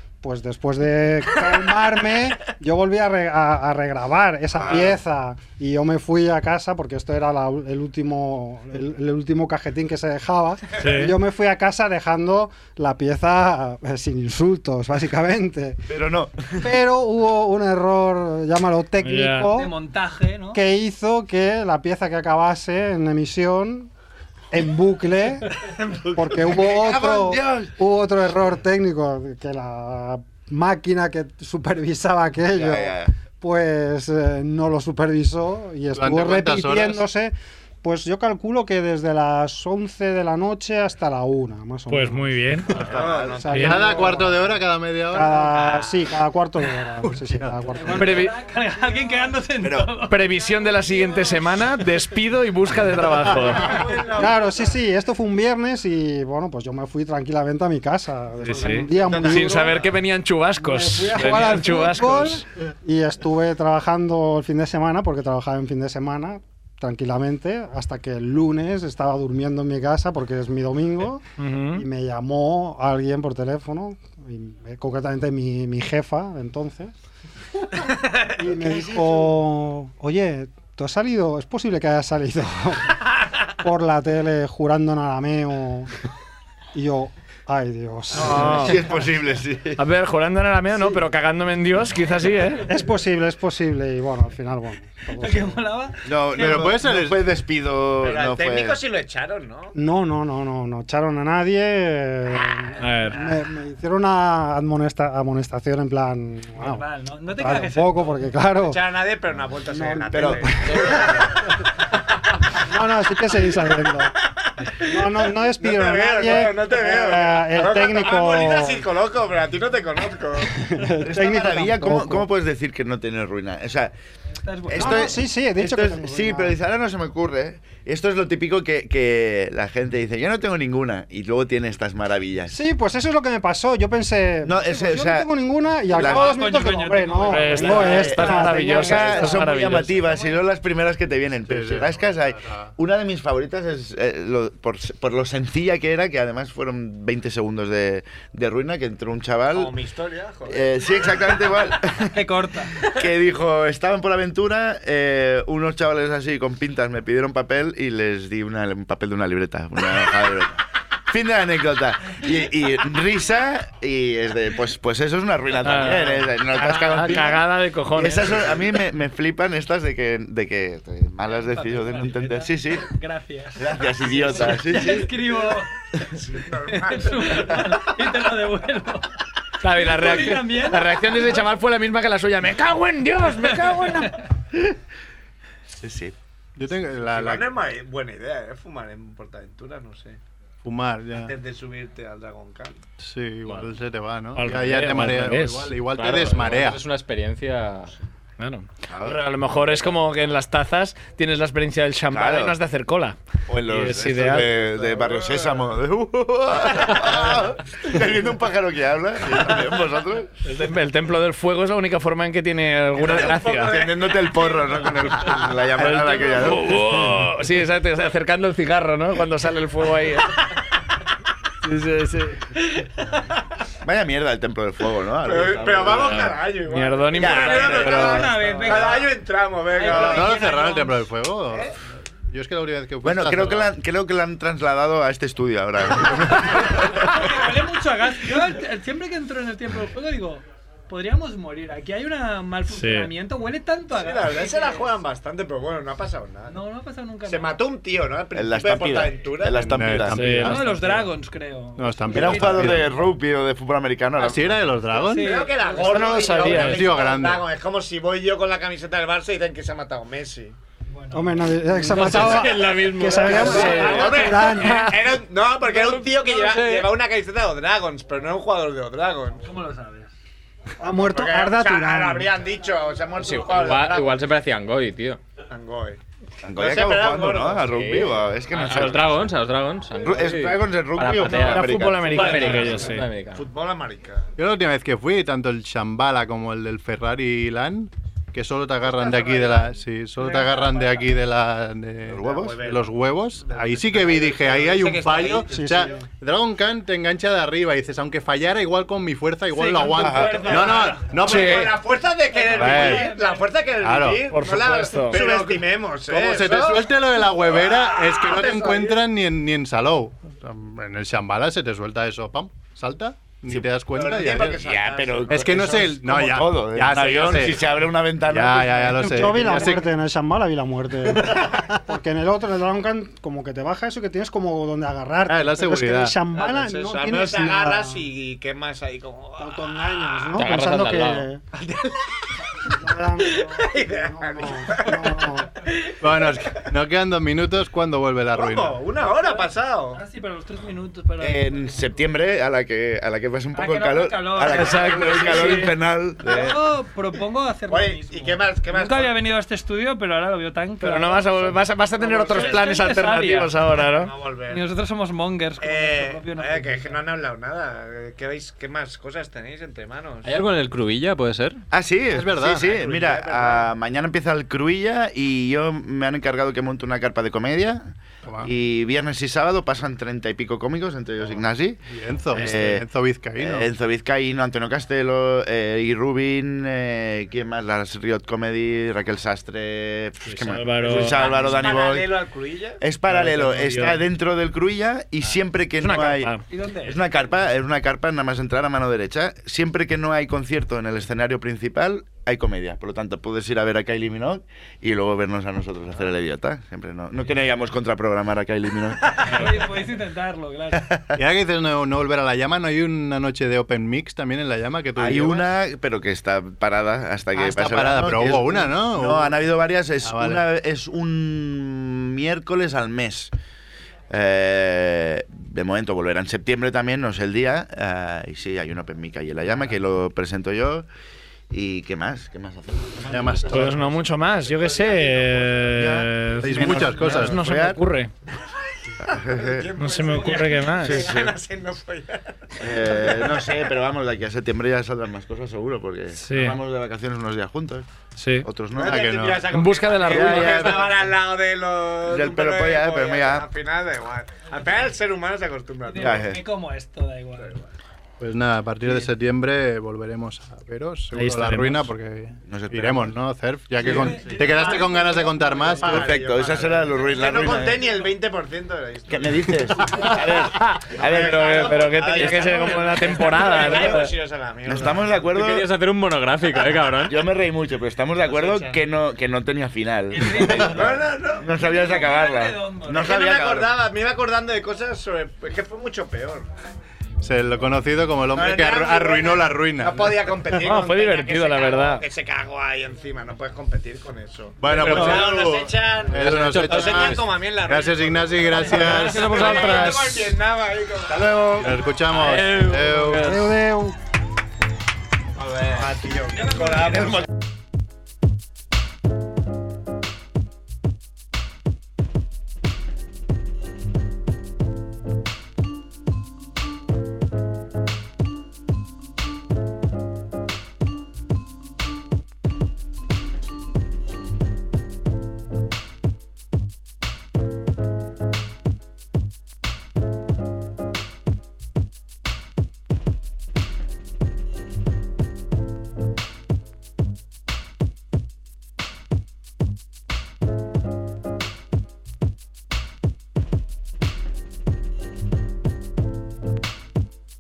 pues después de calmarme, yo volví a, re- a- a regrabar esa Ah. pieza y yo me fui a casa, porque esto era la u- el, último, el, el último cajetín que se dejaba. y Yo me fui a casa dejando la pieza eh, sin insultos, básicamente. Pero no. Pero hubo un error, llámalo técnico De montaje, ¿no? que hizo que la pieza que acabase en emisión en bucle porque hubo otro ¡Me cago en Dios! hubo otro error técnico que la máquina que supervisaba aquello Ya, ya. pues eh, no lo supervisó y estuvo cuántas horas? repitiéndose pues yo calculo que desde las 11 de la noche hasta la 1 más o Pues menos muy bien. O sea, bien. que Cada cuarto de hora, cada media hora. cada- sí cada cuarto de hora sí, sí, cada cuarto de hora. Previ- Alguien quedándose en todo. previsión de la siguiente semana, despido y busca de trabajo. Claro, sí, sí, esto fue un viernes y bueno, pues yo me fui tranquilamente a mi casa. Sí, Después de sí. Un día muy Sin duro, saber que venían chubascos. Fui a jugar Venían al chubascos. fútbol y estuve trabajando el fin de semana, porque trabajaba en fin de semana tranquilamente, hasta que el lunes estaba durmiendo en mi casa porque es mi domingo y Ujú. me llamó alguien por teléfono, y, eh, concretamente mi, mi jefa de entonces, y me dijo, oye, ¿tú has salido? ¿Es posible que hayas salido por la tele jurando en arameo? Y yo, ay Dios. Si es posible, sí. A ver, jurando en arameo no, pero cagándome en Dios, quizás sí, ¿eh? Es posible, es posible, y bueno, al final, bueno. todo Lo se- que molaba. No, Pero no, puede ser no el- fue despido. Pero no al técnico fue... sí lo echaron, ¿no? No, no, no, no, no echaron a nadie. eh, A ver. Me, me hicieron una admonesta- amonestación en plan. Wow, Normal, ¿no? No te claro, un cagues. poco, porque claro. Echaron a nadie, pero no ha vuelto a ser en la pero- tele. No, no, sí que seguís saliendo. No, no, no despidieron no te a veo, nadie. claro, no te veo. Ah, Eh, el Conozco a Tomás Molina sí técnico. coloco, pero a ti no te conozco. El Esta técnico maravilla, ¿cómo, tampoco. cómo puedes decir que no tienes ruina? O sea, Estás bueno. esto no, es- sí, sí, he dicho esto que es- tengo Sí, ruina. pero dices, ahora no se me ocurre. Esto es lo típico que, que la gente dice, yo no tengo ninguna. Y luego tiene estas maravillas. Sí, pues eso es lo que me pasó. Yo pensé. No, sí, ese, pues o yo sea, no tengo ninguna y al la- cabo de dos Coño, minutos digo, coño, hombre, tengo no. esta, Tengo esta es esta. tengo maravillosa, esta. Estas son muy maravillosas. llamativas y no las primeras que te vienen, pero Sí, si sí, rascas no, hay... no, no. Una de mis favoritas es eh, lo- por, por lo sencilla que era, que además fueron 20 segundos de, de ruina, que entró un Como chaval... mi historia, joder. eh, sí, exactamente igual. Qué corta. que dijo, estaban por aventura, eh, unos chavales así con pintas me pidieron papel y les di una- un papel de una libreta, una hoja de libreta. Fin de la anécdota. Y, y risa, y es de, pues, pues eso es una ruina también. es de, no te has cagado Cagada- encima. Ah. cagada de cojones. Esas son- a mí me, me flipan estas de que, de que de malas decisiones no entender. Sí, sí. Gracias. Gracias, idiota. Sí, Te sí. escribo. Es normal. y te lo devuelvo. Claro, y la, ¿Tú reacción- también? la reacción de ese chaval fue la misma que la suya. ¡Me cago en Dios! ¡Me cago en la... Sí, sí. Yo tengo la, Igual no la es ma- buena idea, ¿eh? Fumar en Portaventura, no sé. fumar ya. Antes de subirte al Dragon Khan. Sí, igual se te va, ¿no? Al Ya, revés, ya te al marea. revés. Igual, igual Claro, te desmarea. igual Es una experiencia. Claro. A lo mejor es como que en las tazas tienes la experiencia del champán Claro. y no has de hacer cola. O en Y los es estos ideal. de, de Barrio Sésamo. Teniendo un pájaro que habla. y también vosotros? El, tem- el templo del fuego es la única forma en que tiene alguna gracia. Encendiéndote el porro, ¿no? Con, el- con la llamada de aquella, ¿no? Oh, oh. Sí, exacto, o sea, acercando el cigarro, ¿no? Cuando sale el fuego ahí. Sí, sí, sí. Vaya mierda el Templo del Fuego, ¿no? Pero, pero vamos cada año igual. Mierdón Ya, importante, pero- pero- Una vez, venga. Cada año entramos, venga. Ay, ¿No lo Indiana cerraron el Jones. Templo del Fuego? ¿Eh? Yo es que la última vez que fui Bueno, está creo que, la, cerrado. creo que la han trasladado a este estudio ahora. Porque huele mucho a gas. Yo eh, siempre que entro en el tiempo del juego digo, podríamos morir. Aquí hay un mal funcionamiento, huele tanto a Sí, la gas. verdad se la juegan bastante, pero bueno, no ha pasado nada. No, no ha pasado nunca. Se nada. mató un tío, ¿no? Al en principio de la estampida. Portaventura. En la No, estampida. Estampida. Uno de los Dragons, creo. No, está en Era un jugador Pilar. de rugby o de fútbol americano. era- ¿Ah, sí era de los dragones? Sí. Creo que era Eso gordo. no lo y sabía, luego eh. le Tío quitaron grande. Dragon. Es como si voy yo con la camiseta del Barça y dicen que se ha matado Messi. Bueno, Hombre, no, que se ha matado. Es la misma. Que sabíamos. Ah, hombre, Durán. era un- no, porque era un tío que lleva- llevaba una camiseta de los Dragons, pero no era un jugador de los Dragons. ¿Cómo lo sabes? Ha muerto Porque, o Arda sea, lo Turán. habrían dicho, o sea, ha muerto Sí, un jugador de los igual, Dragons. igual se parecía a Angoi, tío. Angoy. Goya No sé, acabó pero era jugando, ¿no? gordo. A rugby. o- Es que no A sé. Ah, los Dragons, a los Dragons. Ru- ¿Es Dragons en rugby o fútbol Era Era fútbol americano, americano? América, que yo sé. Fútbol americano. Yo la última vez que fui, tanto el Shambhala como el del Ferrari Land, que solo te agarran de aquí de la. Sí, solo te agarran de aquí de la. de- ¿Los huevos? de los huevos. Ahí sí que vi, dije, ahí hay un fallo. O sea, Dragon Khan te engancha de arriba y dices, aunque fallara, igual con mi fuerza, igual Sí, lo con tu aguanto. fuerza. No, no, no, Hombre, porque- con la fuerza de querer A ver. vivir, la fuerza de querer Claro, vivir, por no la supuesto. Pero subestimemos, ¿eh? Como se te Eso- suelte lo de la huevera, es que no te Eso, encuentran ni en, ni en Salou. En el Shambhala se te suelta eso, pam, salta, ni te das Pero cuenta. no y ya tiene por qué tienes- saltar. Ya, pero Es que no eso sé el- no, como ya, todo, ¿eh? ya Un sé, avión, ya sé. si se abre una ventana. ya, pues- ya, ya lo sé. Yo vi la Ya sé- muerte, en el Shambhala vi la muerte. Porque en el otro, en el Dragon Khan, como que te baja eso que tienes como donde agarrarte. Ah, la Pero es que en el seguridad. Shambhala Pues eso, no al menos tienes te nada. agarras y, y quemas ahí como. Te autoengañas, ¿no? Te agarras Pensando al que. de al lado. No, no, no, no. Bueno, es que nos quedan dos minutos. ¿Cuándo vuelve la ruina? Oh, una hora ha pasado. Ah, sí, pero los tres minutos para. Eh, En septiembre, a la que, a la que pase un Ah, poco que el no hace calor. calor. A la que Exacto, el sí, calor sí. infernal. de- Yo propongo hacer lo eh. Oye, mismo. ¿y qué más? ¿Qué más? Nunca había venido a este estudio, pero ahora lo veo tan claro. Pero no vas a, volver- vas a, vas a tener otros es planes necesaria. alternativos ahora, No ¿no? Ni volver. nosotros somos mongers. Como nuestro Eh, propio eh, que, nombre. que no han hablado nada. Eh, ¿Qué, veis, ¿Qué más cosas tenéis entre manos? ¿Hay algo en el Crubilla, puede ser? Ah, sí, es verdad. Sí, sí. Cruilla, Mira, es verdad. ah, mañana empieza el Cruilla y yo me han encargado que monte una carpa de comedia. Toma. Y viernes y sábado pasan treinta y pico cómicos, entre ellos Ignasi. Y Enzo, este, Eh, Enzo Vizcaíno. Eh, Enzo Vizcaíno, Antonio Castelo eh, y Rubin. eh, ¿Quién más? Las Riot Comedy, Raquel Sastre. pf, Luis ¿qué más? Álvaro. Luis Álvaro, ¿Es Dani Boy. paralelo al Cruilla? Es paralelo, Paralelo, está yo. Ah, dentro del Cruilla y siempre que Es no una hay. carpa. ¿Y dónde? Es una carpa, es una carpa, nada más entrar a mano derecha. Siempre que no hay concierto en el escenario principal, hay comedia. Por lo tanto, puedes ir a ver a Kylie Minogue y luego vernos a nosotros hacer el idiota. Siempre no. No queríamos contraprogramar a Kylie Minogue. Oye, Podéis intentarlo, claro. Y ahora que dices no, no volver a la llama, ¿no hay una noche de Open Mix también en la llama que tú Hay llevas? una, pero que está parada hasta que Ah, está pase parada, verano, pero que hubo es- una, ¿no? No, han habido varias. Es, Ah, vale. una, es un miércoles al mes. Eh, de momento volverá en septiembre también, no sé el día. eh, y sí, hay una open mic ahí en la llama que lo presento yo. ¿Y qué más? ¿Qué más hacemos? Llamas Pues todas. no mucho más, yo qué sé. eh, Hacéis menos- muchas cosas. No se me ocurre. Eh, No se me ocurre qué más. Ganas en Ah, no follar. Eh, no sé, pero vamos, de aquí a septiembre ya saldrán más cosas seguro, porque Sí. nos vamos de vacaciones unos días juntos, Sí. otros no. Ah, que no. Te tiras a En busca de la eh. Que ruina. que ya, estaban al lado de los. pues, Del un pelo pelo polla, de eh, pero polla. mira. Al final da igual. Al final el ser humano se acostumbra a todo. Ya, eh. Me como esto, da igual. Pues nada, a partir de septiembre volveremos a veros. Seguro la estaremos. ruina porque Nos iremos, esperamos. ¿no, Cerf? Ya que Sí. con- te quedaste con ganas de contar más. Vale, Perfecto, esa será la ruina. Que la no ruina, conté ¿eh? ni el 20% de la historia. ¿Qué me dices? A ver, a ver, Pero, pero que Ah, ya tenía que ser estamos como en- una temporada, ¿no? No estamos de acuerdo. Tú querías hacer un monográfico, eh, cabrón. Yo me reí mucho, pero estamos Pues de acuerdo que no, que no tenía final. No, no, no. No sabías acabarla. No Es que no me sabía acabarla. acordaba, me iba acordando de cosas sobre. Es que fue mucho peor. Se lo conocido como el hombre No, que no, arru- no, arruinó no, la ruina. No podía competir. No, con fue Peña, divertido, que se la cagó- verdad. Que se cagó ahí encima, no puedes competir con eso. Bueno, Pero pues claro, Edu, nos echan. Edu, nos nos echan. echan como a mí en la Gracias, Ignasi, gracias. Gracias a vosotras. Hasta luego. Nos escuchamos. Adeu. Adeu, adeu. tío. qué colado. Oh,